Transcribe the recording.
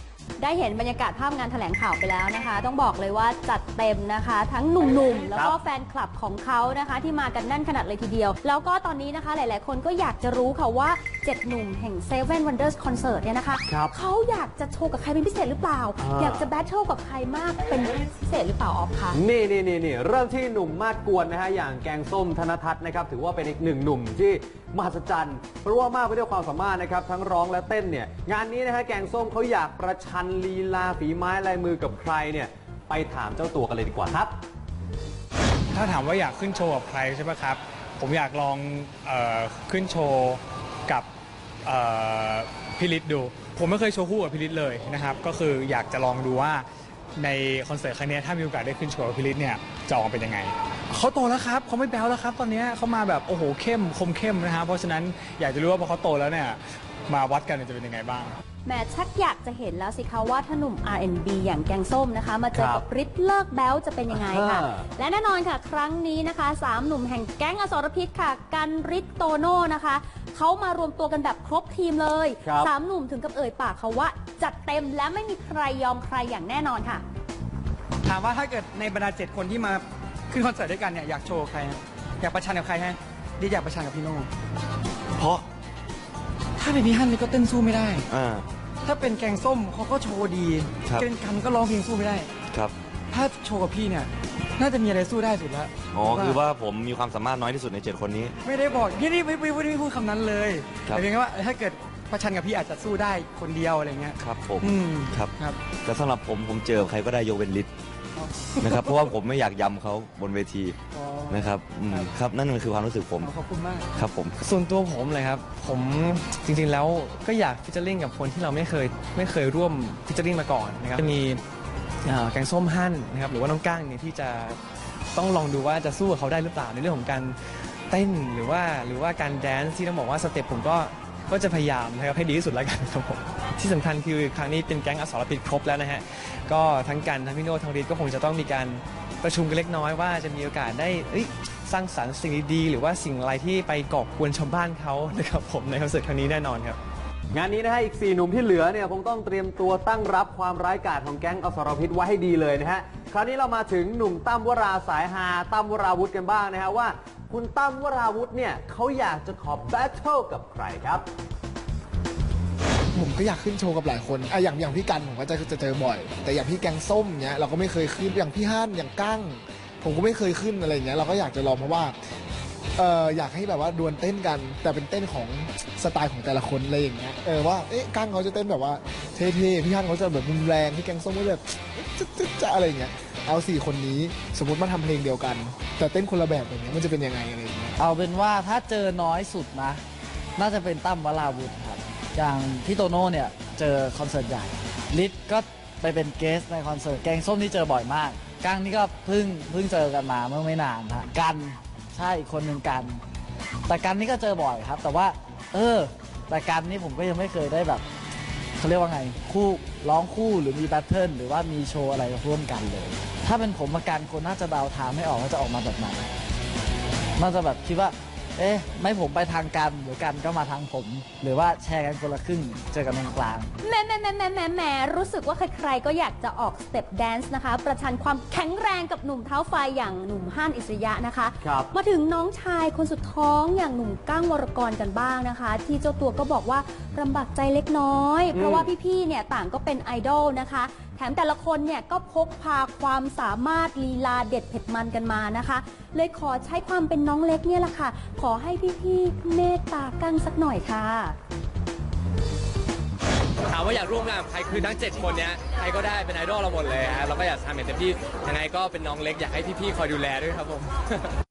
ได้เห็นบรรยากาศภาพงานแถลงข่าวไปแล้วนะคะ ต้องบอกเลยว่าจัดเต็มนะคะ ทั้งหนุ่มๆ แล้วก็แฟนคลับของเขานะคะ ที่มากันแน่นขนาดเลยทีเดียว แล้วก็ตอนนี้นะคะหลาย ๆ คนก็อยากจะรู้ค่ะว่า 7 หนุ่มแห่ง Seven Wonders Concert เนี่ยนะคะ ครับเขาอยากจะโชว์กับใครเป็นพิเศษหรือเปล่า อ่า อยากจะแบทเทิลกับใครมากเป็นพิเศษหรือเปล่าออฟคะ นี่นี่นี่นี่เริ่มที่หนุ่มมาดกวนนะฮะอย่างแกงส้มธนทัศน์นะครับถือว่าเป็นอีกหนึ่งหนุ่มที่มหัศจรรย์เพราะว่ามากไปด้วยความสามารถนะครับทั้งร้องและเต้นเนี่ยงานนี้นะฮะแกงส้มเขาอยากประชันลีลาฝีไม้ลายมือกับใครเนี่ยไปถามเจ้าตัวกันเลยดีกว่าครับ ถ้าถามว่าอยากขึ้นโชว์กับใครใช่ไหมครับ ผมอยากลองเออขึ้นโชว์กับ เอ่อพี่ฤทธิ์ดู ผมไม่เคยโชว์คู่กับพี่ฤทธิ์เลยนะครับก็คืออยากจะลองดูว่าในคอนเสิร์ตครั้งนี้ถ้ามีโอกาสได้ขึ้นโชว์กับพี่ฤทธิ์เนี่ยจะออกมาเป็นยังไงเขาโตแล้วครับเขาไม่แบ๊วแล้วครับ ตอนนี้เขามาแบบโอ้โหเข้มคมเข้มนะครับเพราะฉะนั้นอยากจะรู้ว่าพอเขาโตแล้วเนี่ยมาวัดกันเนี่ยจะเป็นยังไงบ้าง แหมชักอยากจะเห็นแล้วสิคะว่าถ้าหนุ่ม R&B อย่างแกงส้มนะคะ มาเจอครักับบริทเลิกแบ้วจะเป็นยังไงค่ะ อ่า และแน่นอนค่ะ ครั้งนี้นะคะสามหนุ่มแห่งแก๊งอสรพิษค่ะ กันริทโตโน่นะคะ เขามารวมตัวกันแบบครบทีมเลยครับ สามหนุ่มถึงกับเอ่ยปากเขาว่า จัดเต็มและไม่มีใครยอมใครอย่างแน่นอนค่ะ ถามว่าถ้าเกิดในบรรดาเจ็ดคนที่มาขึ้นคอนเสิร์ตด้วยกันเนี่ยอยากโชว์ใครฮะอยากประชันกับใครฮะดิอยากประชันกับพี่โน่เพราะถ้าเป็นพี่ฮันนี่ก็เต้นสู้ไม่ได้ อ่า ถ้าเป็นแกงส้มเขาก็โชว์ดีครับ เป็นกันก็ร้องเพลงสู้ไม่ได้ ครับ ถ้าโชว์กับพี่เนี่ย น่าจะมีอะไรสู้ได้สุดแล้วอ๋อคือว่าผมมีความสามารถน้อยที่สุดในเจ็ดคนนี้ ไม่ได้บอกพี่นี่ไม่ไม่ไม่ไม่พูดคำนั้นเลยครับ แต่เพียงแค่ว่าถ้าเกิดประชันกับพี่อาจจะสู้ได้คนเดียวอะไรเงี้ย ครับผมอืมครับครับ แต่สำหรับผมผมเจอใครก็ได้ยกเว้นลิศนะครับ เพราะว่าผมไม่อยากยำเขาบนเวทีอ๋อนะครับอืมครับครับนั่นมันคือความรู้สึกผมขอบคุณมาก ครับผม ส่วนตัวผมเลยครับ ผมจริงๆแล้วก็อยากฟิชเจอริงกับคนที่เราไม่เคยไม่เคยร่วมฟิชเจอริงมาก่อนนะครับจะมีเอ่อแกงส้มหั่นนะครับหรือว่าน้องก้างเนี่ยที่จะต้องลองดูว่าจะสู้กับเขาได้หรือเปล่าในเรื่องของการเต้นหรือว่าหรือว่าการแดนซ์ที่ต้องบอกว่าสเต็ปผมก็ก็จะพยายามนะครับให้ดีที่สุดแล้วกันครับผมที่สำคัญคือครั้งนี้เป็นแก๊งอสรพิษครบแล้วนะฮะก็ทั้งกันทั้งพี่โน้ทั้งฤทธิ์ก็คงจะต้องมีการประชุมกันเล็กน้อยว่าจะมีโอกาสได้เอ้ยสร้างสรรค์สิ่งดีๆหรือว่าสิ่งอะไรที่ไปก่อกวนชาวบ้านเขานะครับผมในคอนเสิร์ตครั้งนี้แน่นอนครับ งานนี้นะฮะอีก 4 หนุ่มที่เหลือเนี่ยคงต้องเตรียมตัวตั้งรับความร้ายกาจของแก๊งอสรพิษไว้ให้ดีเลยนะฮะ คราวนี้เรามาถึงหนุ่มตั้มวราสายฮาตั้มวราวุธกันบ้างนะฮะว่า คุณตั้มวราวุธเนี่ยเขาอยากจะขอแบทเทิลกับใครครับ ผมก็อยากขึ้นโชว์กับหลายคนอะอย่างอย่างพี่กันผมก็จะจะเจอบ่อย แต่อย่างพี่แกงส้มเนี้ยเราก็ไม่เคยขึ้นอย่างพี่ฮั่นอย่างกั้ง ผมก็ไม่เคยขึ้นอะไรเงี้ยเราก็อยากจะลองเพราะว่า เอออยากให้แบบว่าดวลเต้นกัน แต่เป็นเต้นของสไตล์ของแต่ละคนอะไรอย่างเงี้ยเออว่าเอ๊ะกั้งเขาจะเต้นแบบว่าเท่ๆพี่ฮั่นเขาจะแบบรุนแรงพี่แกงส้มก็แบบจะจะจะอะไรอย่างเงี้ยเอาสี่คนนี้สมมติมาทำเพลงเดียวกัน แต่เต้นคนละแบบอย่างเงี้ยมันจะเป็นยังไงอะไรอย่างเงี้ยเอาเป็นว่าถ้าเจอน้อยสุดนะ น่าจะเป็นตั้มวราวุธครับอย่างพี่โตโน่เนี่ยเจอคอนเสิร์ตใหญ่ลิศก็ไปเป็นเกสในคอนเสิร์ตแกงส้มนี่เจอบ่อยมากก้างนี่ก็เพิ่งเพิ่งเจอกันมาเมื่อไม่นานฮะกัน ใช่อีกคนหนึ่งกัน แต่กันนี่ก็เจอบ่อยครับ แต่ว่า เออ แต่กันนี่ผมก็ยังไม่เคยได้แบบเขาเรียกว่าไง คู่ร้องคู่หรือมีแบทเทิลหรือว่ามีโชว์อะไรร่วมกันเลย ถ้าเป็นผมมากันคนน่าจะเดาทางไม่ออกว่าจะออกมาแบบไหนน่าจะแบบคิดว่า เอ๊ะ ไม่ผมไปทางกันหรือกันก็มาทางผม หรือว่าแชร์กันคนละครึ่ง เจอกันตรงกลาง แหม่แหม่แหม่แหม่แหม่แหม่รู้สึกว่าใครๆ ก็อยากจะออกสเต็ปแดนซ์นะคะ ประชันความแข็งแรงกับหนุ่มเท้าไฟอย่างหนุ่มห้านอิสริยะนะคะ ครับ มาถึงน้องชายคนสุดท้องอย่างหนุ่มก้างวรกรกันบ้างนะคะ ที่เจ้าตัวก็บอกว่าลำบากใจเล็กน้อย เพราะว่าพี่ๆ เนี่ยต่างก็เป็นไอดอลนะคะแถมแต่ละคนเนี่ยก็พกพาความสามารถลีลาเด็ดเผ็ดมันกันมานะคะ เลยขอใช้ความเป็นน้องเล็กเนี่ยแหละค่ะ ขอให้พี่ๆเมตตากั้งสักหน่อยค่ะถามว่าอยากร่วมงานกับใครคือทั้ง 7 คนเนี้ยใครก็ได้เป็นไอดอลเราหมดเลยฮะเราก็อยากทำอย่างเต็มที่ยังไงก็เป็นน้องเล็กอยากให้พี่ๆคอยดูแลด้วยครับผม